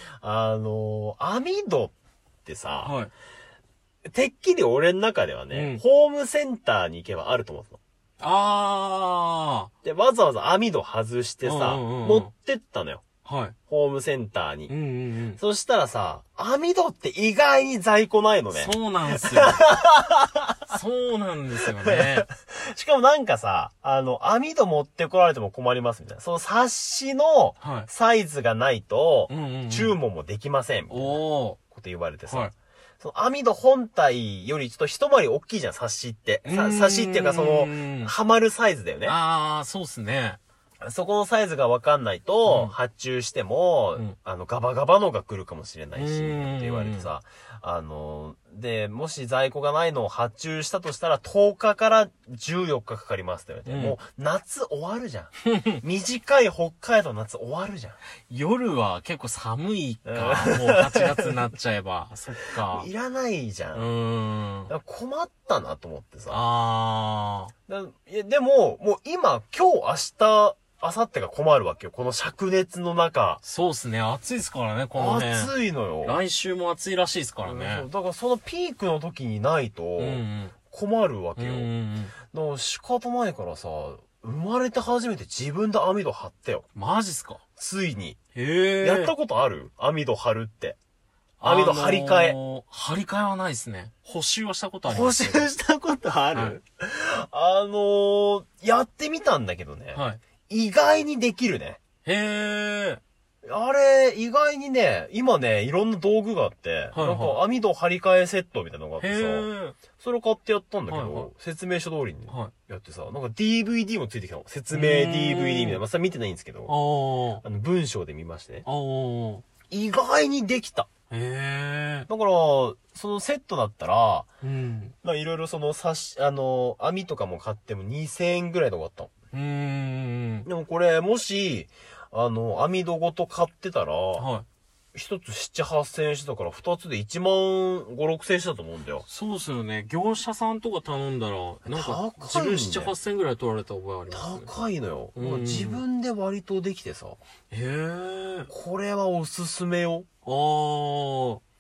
あのー網戸ってい。さ、はい。てっきり俺の中ではね、うんホームセンターに行けばあると思ってたの。あで、わざわざ網戸外してさ、うんうんうん持ってったのよ。ー。はい。ホームセンターに。うんうんそしたらさ、網戸って意外に在庫ないのうん。ね。そうな んすよ。そうなんですよね。しかもなんかさ、あの、網戸持ってこられても困りますみたいな。その冊子のはい。サイズがないとう、んうんうん。注文もできませんみたいなおこと言われてー。はさ。その網戸本体よりちょっと一回り大きいじゃん、冊子って。い。さ冊子っていうかそうの、ーんはまるサイズだよね。あー、そうっすね。そこのサイズがわかんないと、うん発注しても、うんあの、ガバガバのが来るかもしれないし、っうんて言われてさ、あの、で、もし在庫がないのを発注したとしたら、10日から14日かかりますって言われて、うんもう、夏終わるじゃ ん。短い北海道の夏終わるじゃん。夜は結構寒いか。もう8月になっちゃえば。 そっか。いらないじゃ。うんだーんか。ら困ったなと思ってさ。あだいやでも、もう今、今日、明日、明後日が困るわけよ。この灼熱の中ー。。そうっすね。暑いですからね、このね。暑いのよ。来週も暑いらしいですからそうね。だからそのピークの時にないとうんうん。困るわうけんうよ。んうん。だから仕方ないからさ、生まれて初めて自分で網戸張ったよ。マジっすかついに。へえ。やったことある網戸張るって。網戸張り替えあのー張り替えはないですね。補修はしたことあり補ます修けど。したことある、はいあのー、やってみたんだけどね。はい。意外にできるね。へえ。あれ、意外にね、今ね、いろんな道具があって、はいなんか網戸張り替えセットみたいなのがあっへてさ、え。それを買ってやったんだけど、はいはい説明書通りにねはい。やってさ、なんか DVD もついてきたの。説明 DVD みたいな。まあ、それ見てないんですけど、ああの、文章で見ましてねあ。。あ意外にできた。あ。へえ。だから、そのセットだったら、うん。なんかいろいろその差し、あの、網とかも買っても2000円ぐらいで終わったの。うーん。でもこれ、もし、あの、網戸ごと買ってたら、はい。一つ7、8000円してたから、二つで1万5、6000円してたと思うんだよ。そうっすよね。業者さんとか頼んだら、なんか、高自いね分7、8000ぐらい取られた覚えあります、ね。高いのよ。うんなんか自分で割とできてさ、へえ。これはおすすめよ。ああ。